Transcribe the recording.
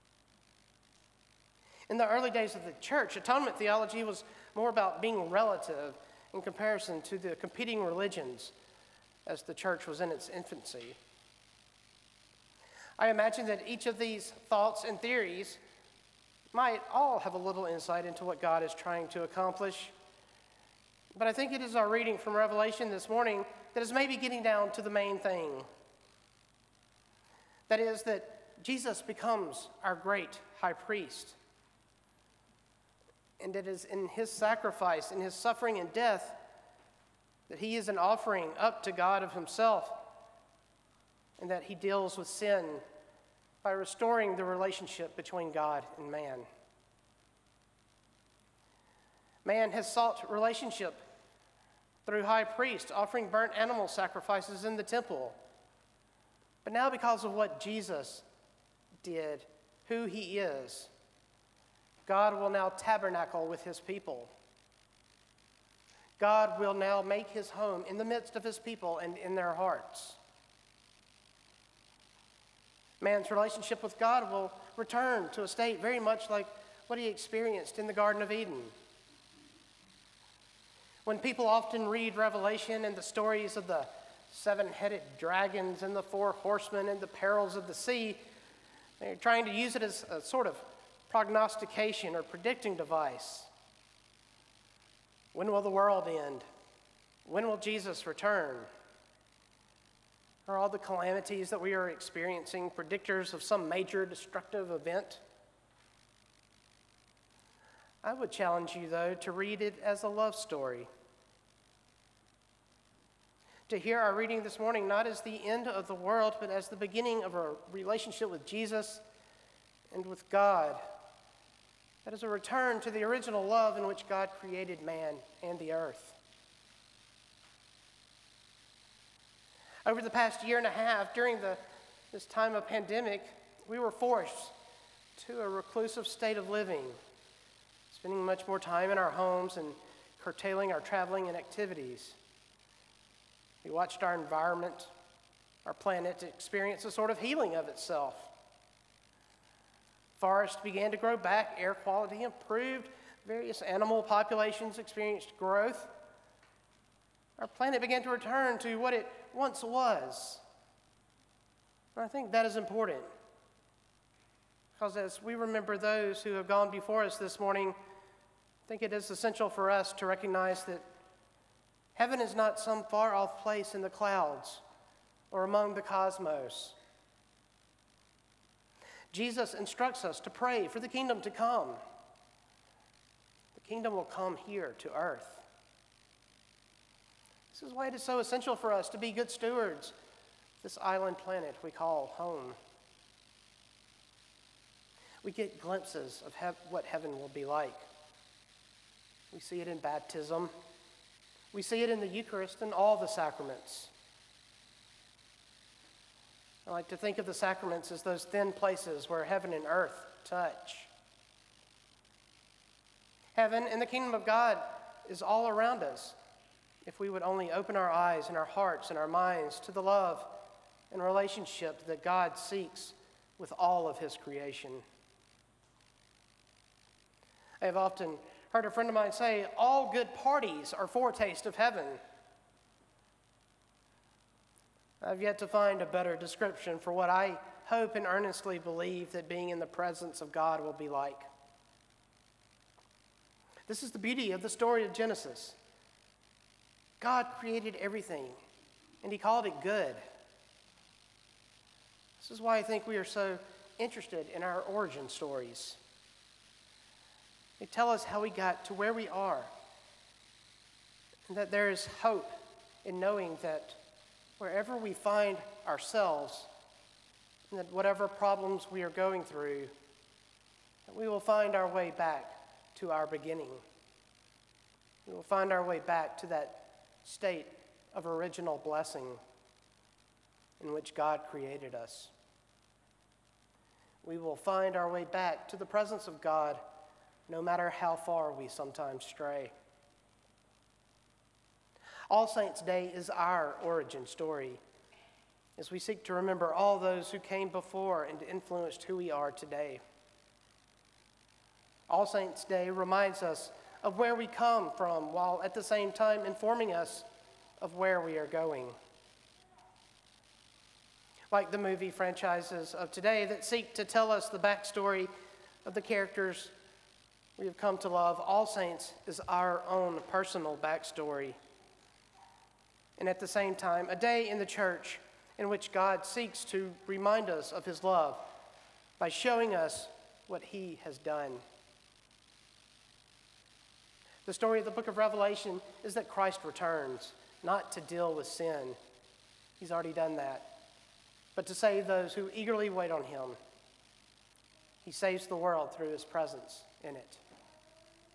In the early days of the church, atonement theology was more about being relative in comparison to the competing religions as the church was in its infancy. I imagine that each of these thoughts and theories might all have a little insight into what God is trying to accomplish. But I think it is our reading from Revelation this morning that is maybe getting down to the main thing. That is, that Jesus becomes our great high priest. And it is in his sacrifice, in his suffering and death, that he is an offering up to God of himself and that he deals with sin by restoring the relationship between God and man. Man has sought relationship through high priests offering burnt animal sacrifices in the temple. But now, because of what Jesus did, who he is, God will now tabernacle with his people. God will now make his home in the midst of his people and in their hearts. Man's relationship with God will return to a state very much like what he experienced in the Garden of Eden. When people often read Revelation and the stories of the seven headed dragons and the four horsemen and the perils of the sea, they're trying to use it as a sort of prognostication or predicting device. When will the world end? When will Jesus return? Are all the calamities that we are experiencing predictors of some major destructive event? I would challenge you, though, to read it as a love story. To hear our reading this morning not as the end of the world, but as the beginning of a relationship with Jesus and with God. That is a return to the original love in which God created man and the earth. Over the past year and a half, during the, this time of pandemic, we were forced to a reclusive state of living spending much more time in our homes and curtailing our traveling and activities. We watched our environment, our planet, experience a sort of healing of itself. Forests began to grow back, air quality improved, various animal populations experienced growth. Our planet began to return to what it once was. And I think that is important. Because as we remember those who have gone before us this morning, I think it is essential for us to recognize that heaven is not some far off place in the clouds or among the cosmos. Jesus instructs us to pray for the kingdom to come. The kingdom will come here to earth. This is why it is so essential for us to be good stewards this island planet we call home. We get glimpses of what heaven will be like. We see it in baptism. We see it in the Eucharist and all the sacraments. I like to think of the sacraments as those thin places where heaven and earth touch. Heaven and the kingdom of God is all around us if we would only open our eyes and our hearts and our minds to the love and relationship that God seeks with all of his creation. I have often heard a friend of mine say, all good parties are foretaste of heaven. I've yet to find a better description for what I hope and earnestly believe that being in the presence of God will be like. This is the beauty of the story of Genesis. God created everything, and He called it good. This is why I think we are so interested in our origin stories. They tell us how we got to where we are, and that there is hope in knowing that wherever we find ourselves, and that whatever problems we are going through, that we will find our way back to our beginning. We will find our way back to that state of original blessing in which God created us. We will find our way back to the presence of God no matter how far we sometimes stray. All Saints' Day is our origin story as we seek to remember all those who came before and influenced who we are today. All Saints' Day reminds us of where we come from while at the same time informing us of where we are going. Like the movie franchises of today that seek to tell us the backstory of the characters we have come to love, All Saints is our own personal backstory. And at the same time, a day in the church in which God seeks to remind us of his love by showing us what he has done. The story of the book of Revelation is that Christ returns, not to deal with sin. He's already done that. But to save those who eagerly wait on him. He saves the world through his presence in it.